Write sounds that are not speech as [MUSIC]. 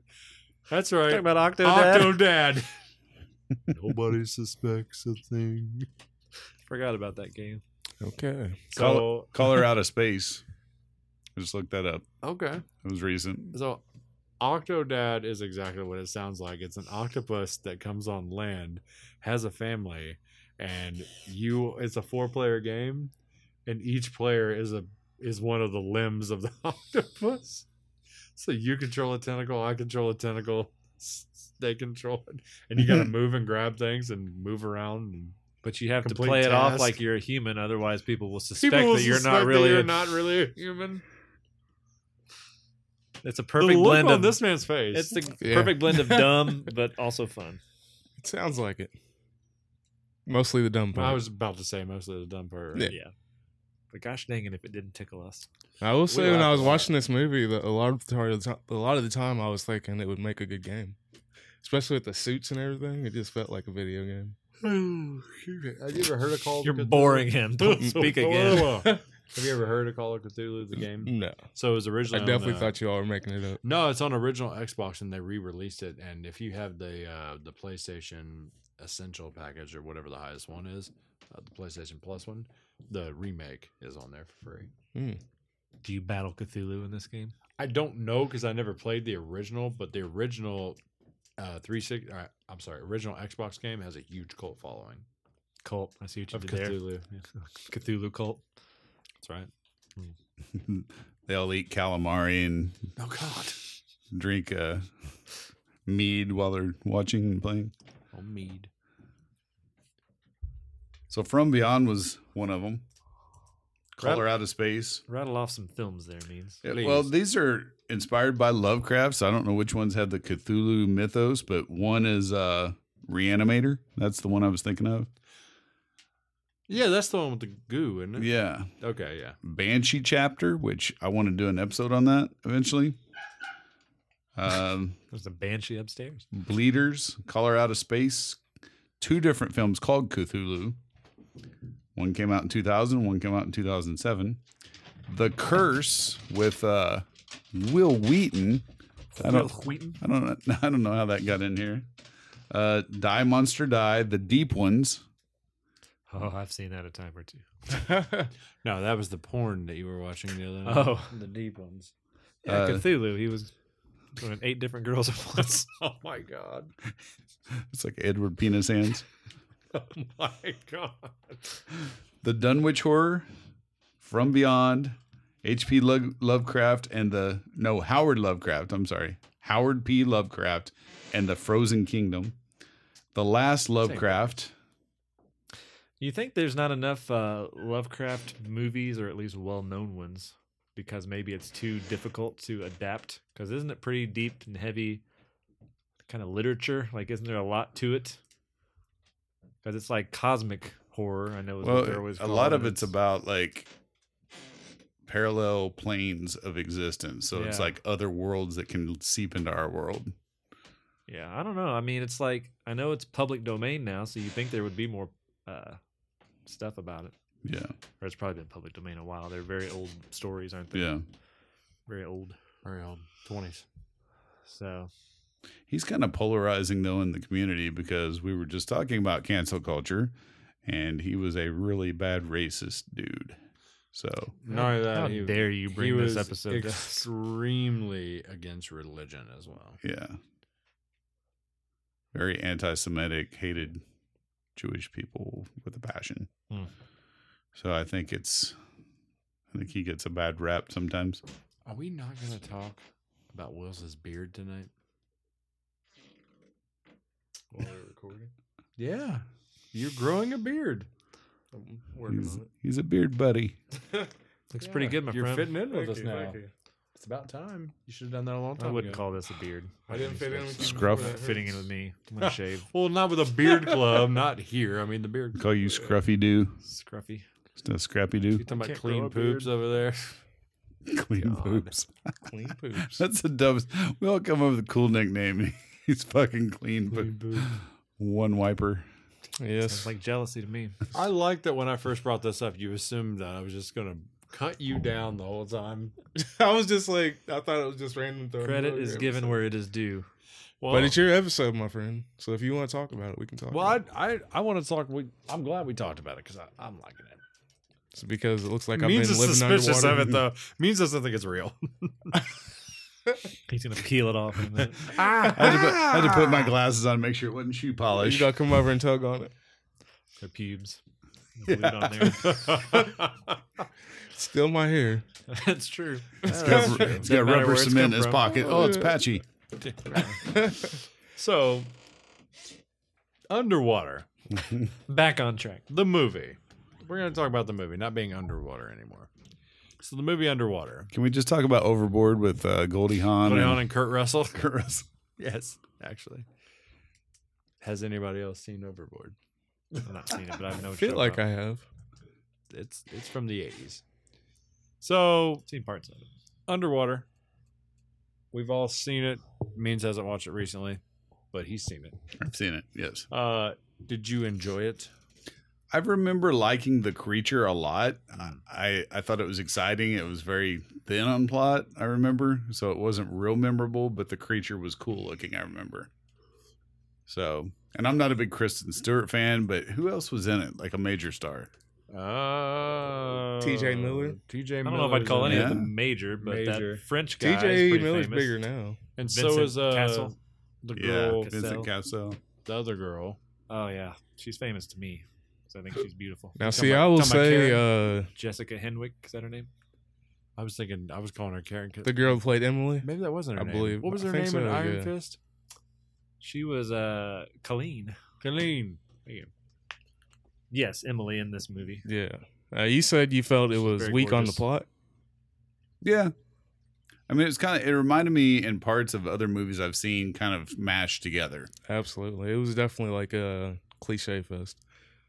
that's right. about Octodad. Octodad. Nobody suspects a thing. Forgot about that game. Okay. So [LAUGHS] Color out of space. I just looked that up. Okay. It was recent. [LAUGHS] So Octodad is exactly what it sounds like. It's an octopus that comes on land, has a family, and you it's a four player game, and each player is a is one of the limbs of the [LAUGHS] octopus. So you control a tentacle, I control a tentacle, [LAUGHS] s- they control it. And you gotta [LAUGHS] move and grab things and move around and But you have to complete play it off task. like you're a human, otherwise people will suspect People will that you're suspect not really. you're [LAUGHS] a- not really a human. It's a The perfect look blend on of this man's face. It's the [LAUGHS] Yeah. perfect blend of dumb but also fun. It sounds like it. Mostly the dumb part. I was about to say most of the dumb part. Yeah. But gosh dang it, if it didn't tickle us, I will say when laughed I was a lot. watching this movie, that a lot of the time, a lot of the time, I was thinking it would make a good game, especially with the suits and everything. It just felt like a video game. Have you ever heard of Call of you're Cthulhu? [LAUGHS] boring him. Don't speak again. Mm. Whoa. [LAUGHS] Have you ever heard of Call of Cthulhu, the game? No, So it was I originally. on, definitely uh, thought you all were making it up. No, it's on original Xbox, and they re-released it. And if you have the uh, the PlayStation Essential package or whatever the highest one is, uh, the PlayStation Plus one, the remake is on there for free. Do you battle Cthulhu in this game? I don't know because I never played the original, but the original uh, three six. Uh, I'm sorry, original Xbox game has a huge cult following Cult. I see what you of did Cthulhu. Yeah, there. Cthulhu cult. that's right. they all eat calamari and Oh God. drink uh, mead while they're watching and playing. Oh mead. So From Beyond was one of them. Color out of space. Rattle off some films there means. Yeah, Please. well, these are inspired by Lovecraft. So I don't know which ones have the Cthulhu mythos, but one is uh, Reanimator. That's the one I was thinking of. Yeah, that's the one with the goo, isn't it? Yeah. Okay, yeah. Banshee chapter, which I want to do an episode on that eventually. Um, There's a banshee upstairs. Bleeders, Color Out of Space, two different films called Cthulhu. One came out in 2000, one came out in 2007. The Curse with uh, Will Wheaton. I Will don't, Wheaton. I don't, know- [LAUGHS] I don't know how that got in here. Uh, Die Monster Die, The Deep Ones. Oh, I've seen that a time or [LAUGHS] two. No, that was the porn that you were watching the other night. [LAUGHS] Oh, the deep ones. yeah, Uh, Cthulhu. He was doing eight different girls at [LAUGHS] once. Oh my god. It's like Edward Penis Hands. Oh my god. The Dunwich Horror, From Beyond, H.P. Lo- Lovecraft, and the no Howard Lovecraft. I'm sorry, Howard P. Lovecraft and the Frozen Kingdom. The last Lovecraft. You think there's not enough uh, Lovecraft movies, or at least well-known ones, because maybe it's too difficult to adapt? Because isn't it pretty deep and heavy, kind of literature? Like, isn't there a lot to it? Because it's like cosmic horror. I know. Is what they're Well, always a lot calling of it. it's about like parallel planes of existence. So it's Yeah. like other worlds that can seep into our world. Yeah, I don't know. I mean, it's like I know it's public domain now, so you think there would be more uh, stuff about it. Yeah. Or it's probably been public domain a while. They're very old stories, aren't they? Yeah. Very old. Very old. 20s. So He's kind of polarizing though in the community because we were just talking about cancel culture and he was a really bad racist dude. So Not only that, how uh, he, dare you he bring this was episode to us. extremely against religion as well. yeah. Very anti Semitic, hated Jewish people with a passion. Hmm. So I think it's I think he gets a bad rap sometimes. Are we not going to talk about Will's beard tonight? While we're recording, Yeah. You're growing a beard. I'm working He's, on it. he's a beard buddy. Looks pretty good, my You're friend. fitting in with Thank us you, now. thank you. It's about time. You should have done that a long time I wouldn't ago. call this a beard. I didn't fit in with you. Scruff. before that Fitting in hurts. with me. I'm gonna shave. Well, not with a beard [LAUGHS] club. not here. I mean, the beard. Call you Scruffy Doo [LAUGHS] Scruffy. instead of Scrappy You Doo. talking about Can't clean grow a poops over [LAUGHS] there? [LAUGHS] Clean God. boobs. Clean poops. That's the dumbest. We all come up with a cool nickname. [LAUGHS] He's fucking clean, but one wiper. It's yes. like jealousy to [LAUGHS] me. I like that when I first brought this up, you assumed that I was just going to cut you down the whole time. [LAUGHS] I was just like, I thought it was just random. throwing Credit it is every given time. where it is due. Well, But it's your episode, my friend. So if you want to talk about it, we can talk. well, about I it. I, I want to talk. We, I'm glad we talked about it because I'm liking it. It's because it looks like I've been Means is living suspicious underwater. of it though. Means doesn't think it's real. [LAUGHS] He's [LAUGHS] gonna peel it off. In a minute. I had, to put, I had to put my glasses on, make sure it wasn't shoe You polish. [LAUGHS] gotta come over and tug on it. The pubes. Glued on there. Still my hair. [LAUGHS] That's true. It's got, it's got [LAUGHS] Doesn't matter rubber where it's cement in come his from. pocket. Oh, it's patchy. so, underwater, Back on track. the movie. We're going to talk about the movie, not being underwater anymore. So the movie Underwater. Can we just talk about Overboard with uh, Goldie Hawn? Tony and- Hahn and Kurt Russell. Kurt Russell. Yes, actually. Has anybody else seen Overboard? I've not seen it, but I've no. I feel like I have. It's it's from the eighties. So seen parts of it. underwater. We've all seen it. Means hasn't watched it recently, but he's seen it. I've seen it. Yes, Uh, did you enjoy it? I remember liking the creature a lot. Hmm. I I thought it was exciting. It was very thin on plot. I remember, so it wasn't real memorable, but the creature was cool looking. I remember. So, and I'm not a big Kristen Stewart fan, but who else was in it? Like a major star. Uh, T.J. Miller? TJ. I don't know if I'd call any Yeah. of them major, but Major. that French guy. is TJ pretty Miller's famous. bigger now. And so Vincent is uh, Cassel. the yeah, girl, Vincent Cassel. the other girl. Oh yeah, she's famous to me. 'cause I think she's beautiful. Now, You see, talking I will talking say Karen? uh, Jessica Henwick is that her name? I was thinking I was calling her Karen. 'cause- the girl who played Emily. maybe that wasn't her I name. believe- What was I her think name so, in Iron yeah. Fist? She was uh Colleen. Colleen. Yes, Emily in this movie. Yeah. Uh, you said you felt it was very weak on the gorgeous. plot. Yeah. I mean, it's kind of, it reminded me in parts of other movies I've seen kind of mashed together. Absolutely, it was definitely like a cliche fest.